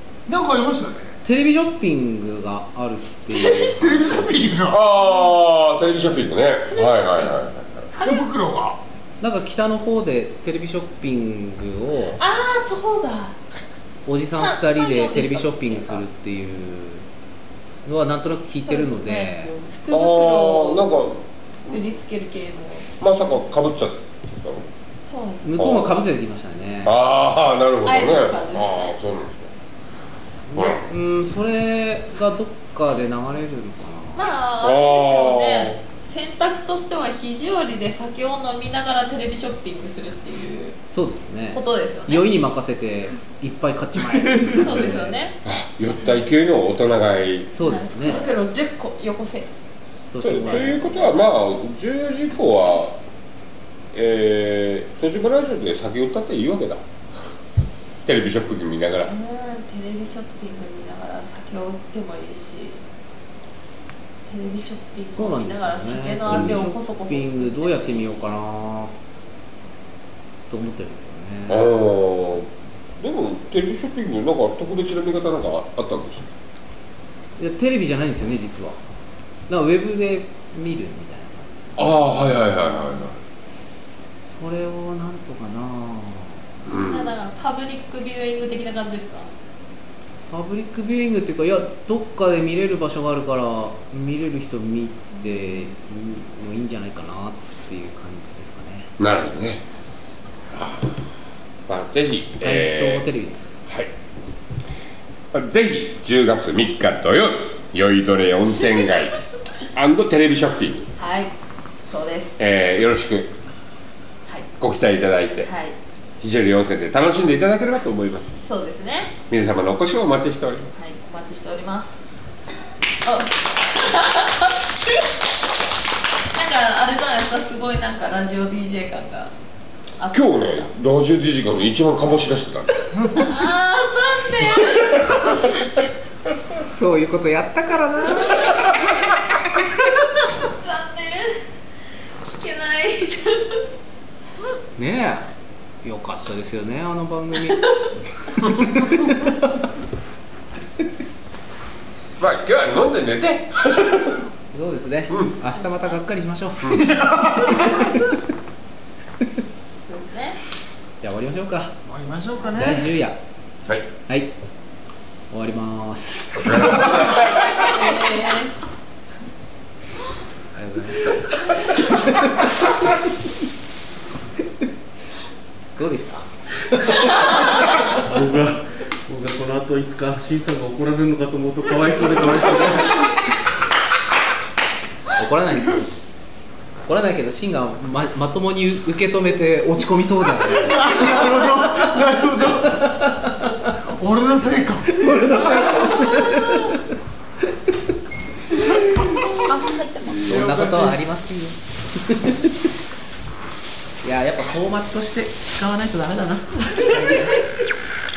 なんかありましたねテレビショッピングがあるっ ていうテレビショッピングがああ、テレビショッピングね。はいビショッピングはいはい。福袋がなんか北の方でテレビショッピングをああそうだおじさん2人でテレビショッピングするっていうのはなんとなく聞いてるので福あ袋あー、なんをか、売りつける系のまさか被っちゃったのそうです向こうもかぶせてきましたねああなるほどねアイドル感ですねああそうなんですねほらうんそれがどっかで流れるのかまなああれですよね選択としては肘折で酒を飲みながらテレビショッピングするっていうそうですねことですよね酔いに任せていっぱい買っちまえ そうですよね酔った勢いの大人買い そうですね福袋10個よこせそうとしとてもらえいうことはまあ10時以降はえー、戸島ラジオで酒売ったっていいわけだテレビショッピング見ながうらんテレビショッピング見ながら酒を売ってもいいしテレビショッピンそうグを見なんでなすがらよね酒のあテレビてシをョこそこッそピングどうやってみようかななと思ってるんですよああねでもテレビショッピングなんか特別な見方なんかあったんですよいやテレビじゃないんですよね実はなんかウェブで見るみたいな感じああはいはいはいはいはいそれをなんとかなうんだからパブリックビューイング的な感じですかパブリックビューイングっていうかいやどっかで見れる場所があるから見れる人見ていいもいいんじゃないかなっていう感じですかねなるほどねああまあぜひ街頭テレビです、はい。ぜひ10月3日土曜日、酔いどれ温泉街テレビショッピング、はいそうですえーよろしくはいご期待いただいて、はい非常に温泉で楽しんでいただければと思います。そうですね皆様のお越しをお待ちしておりまはい、お待ちしております。あなんかあれじゃないですか、すごいなんかラジオ DJ 感があっす。た。今日ね、ラジオ時間の一番醸し出してたんです。あー、なんでそういうことやったからな残念。聞けない。ねえよかかったですよねあの番 組まあ今日は飲んで寝てそうですね、うん明日またがっかりしましょう、そうですねじゃあ終わりましょうか終わりましょうかね第10夜はいはい終わりまーすえーありがとうございましたどうでした僕が僕がこの後いつか C さんが怒られるのかと思うとかわいそうでかわいそうで怒らないんですか怒らないけどシンがままともに受け止めて落ち込みそうだね俺のせいかそんなことはありますよい ややっぱフォーマットして使わないとダメだなとい